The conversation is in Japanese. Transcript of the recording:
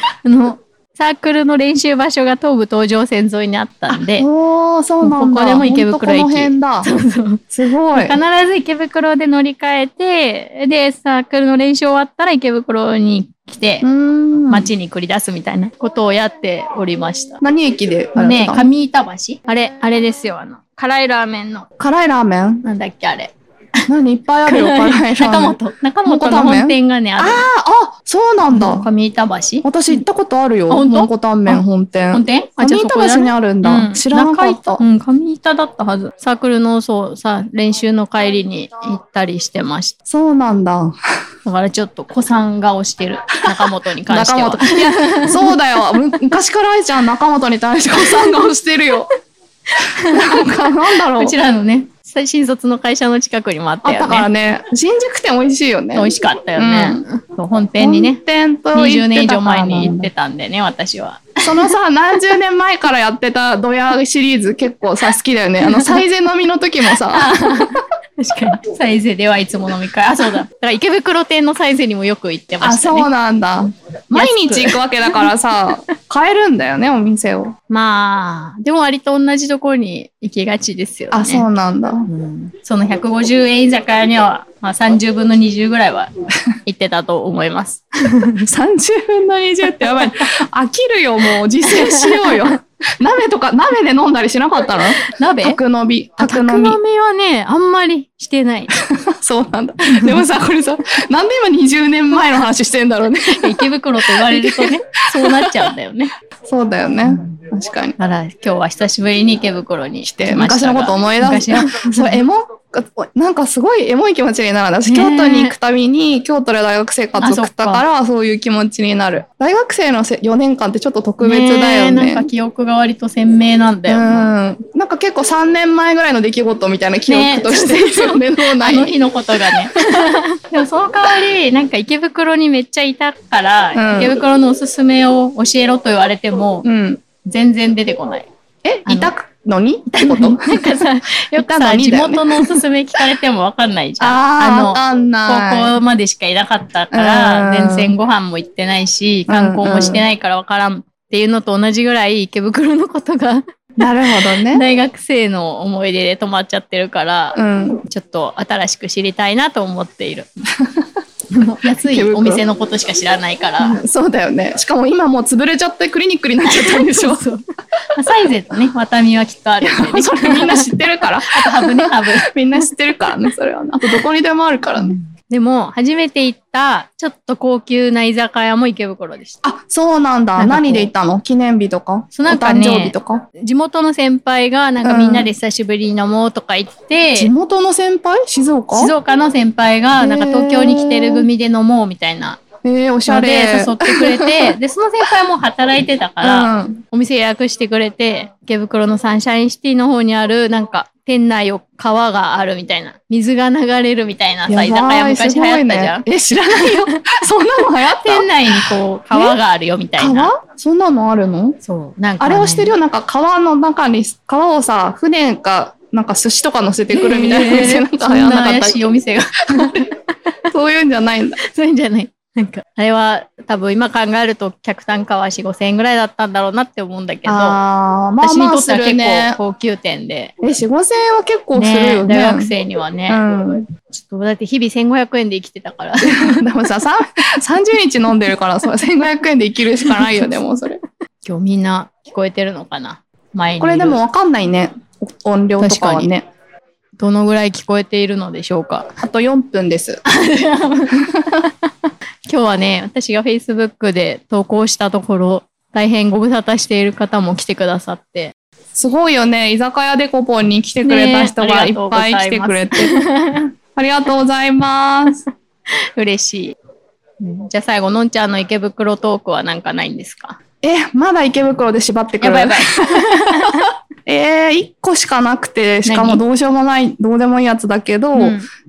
あの、サークルの練習場所が東武東上線沿いにあったんで、おー、そうなんだ。ここでも池袋駅ほんとこの辺だ。そうそうすごい。必ず池袋で乗り換えて、で、サークルの練習終わったら池袋に来てう、ーん。街に繰り出すみたいなことをやっておりました。何駅でやってねたの上板橋あれ、あれですよ、あの、辛いラーメンの、辛いラーメンなんだっけ、あれ。何いっぱいあるよ、辛いラーメン。中本。中本の本店がね、ある。ああ、そうなんだ。上板橋私行ったことあるよ。あ本当蒙古タンメン本本店。店上そ板こだ橋ねにあるんだ。知らなかっ中た板。うん、上板だったはず。サークルの、そう、さ、練習の帰りに行ったりしてました。そうなん だ。だからちょっと、子さん顔してる。中本に関して中は。本。いや、そうだよ。む昔から愛ちゃん中本に対しておさん顔してる よ。なんか、なんだろうう。ちらのね、新卒の会社の近くにもあっあたっよね。たからね。新宿店美味しいよね。美味しかったよね。そう本店にね本。店と20行年って以た上から前なんだに行ってたんでね、私は。そのさ、何十年前からやってたドヤシリーズ結構さ、好きだよ ね。あの、最善飲みの時もさ、確かに。サイゼではいつも飲み会。あ、そうだ。だから池袋店のサイゼにもよく行ってまあ、したね。そうなんだ。毎日行くわけだからさ、変えるんだよね、お店を。まあ、でも割と同じところに行きがちですよね。あ、そうなんだ。うんその150円居酒屋には、まあ、30分の20ぐらいは 行ってたと思います。 30分の20ってやばい。飽きるよ、もう。自炊しよ うよ。鍋とか、鍋で飲んだりしなかったの鍋宅飲み。宅飲飲みみ。はね、あんまりしてない。そうなんだ。でもさ、これさ、なんで今20年前の話してんだろうね。 池袋と言われるとね、そうなっちゃうんだよ ね。そうだよね。確かに。だから今日は久しぶりに池袋に来来て、て昔のこと思い出昔のして、そう、エモ、なんかすごいエモい気持ちになるんだ。私、ね京都に行くたびに、京都で大学生活を送ったから、そういう気持ちになる。大学生の4年間ってちょっと特別だよなんね。か記憶が割と鮮明なんだよな。うん。なんか結構3年前ぐらいの出来事みたいな記憶ねとして、ね、目のあ内のに。日のことが ね。でもその代わり、なんか池袋にめっちゃいたから、うん池袋のおすすめを教えろと言われても、うん。全然出てこ ない。え、あのいたのにってことなんかさ、 よくいたのさ、に地だよね元のおすすめ聞かれてもわかんないじゃん。あー、わの、かんない。高校までしかいなかったから、うん全然ご飯も行ってないし、観光もしてないからわからんっていうのと同じぐらい池袋のことが、なるほどね。大学生の思い出で止まっちゃってるから、うん。ちょっと新しく知りたいなと思っている。その安い池袋お店のことしか知らないから。そうだよね。しかも今もう潰れちゃってクリニックになっちゃ ったんでしょ。そうサイゼとね、ワタミはきっとあるん でね。それみんな知ってるから。 あとハブね、ハブ。みんな知ってるからね、それはね。あとどこにでもあるからね。でも、初めて行った、ちょっと高級な居酒屋も池袋でした。あ、そうなんだ。なんかこう何で行ったの記念日とかそうなんかねお誕生日とか地元の先輩が、なんかみんなで久しぶりに飲もうとか言って、地元の先輩静岡静岡の先輩へーが、なんか東京に来てる組で飲もうみたいなえー、おしゃのでれ。誘ってくれ て、で、その先輩も働いてたから、うん。お店予約してくれて、池袋のサンシャインシティの方にある、なんか、店内を川があるみたいな、水が流れるみたいなさ、居酒屋ばい昔流行ったじゃん。すごいねえ、知らないよ。 そんなの流行っ店内にこう、川があるよみたたいな。川そんなのあるのそう、なんか、あれをしてるよ。なんか川の中に、川をさ、船か、なんか寿司とか乗せてくるみたいなお店なんか流行んなかそんっな怪たしいお店が。そういうんじゃないんだ。そういうんじゃない。なんか、あれは多分今考えると客単価は4、5千円ぐらいだったんだろうなって思うんだけど、あー、まあ私にまとあっすてはる結構ね。高級店で。え、4、5千円は結構するよね。大学生にはね、うん。ちょっとだって日々1500円で生きてたから。 でもさ、さん30日飲んでるから、それ1500円で生きるしかない よね、もうそれ。今日みんな聞こえてるのかな前にいるこれでもわかんないね。音量とかはね。どのぐらい聞こえているのでしょうかあと4分です。今日はね私が Facebook で投稿したところ大変ご無沙汰している方も来てくださってすごいよね。居酒屋デコポンに来てくれた人がねいっぱい来てくれて。 ありがとうございます。嬉しい、うんじゃあ最後のんちゃんの池袋トークはなんかないんですかえ、まだ池袋で縛ってくやる。ばいやばいえー、1個しかなくて、しかも何どうしようもない、どうでもいいやつだけど、うん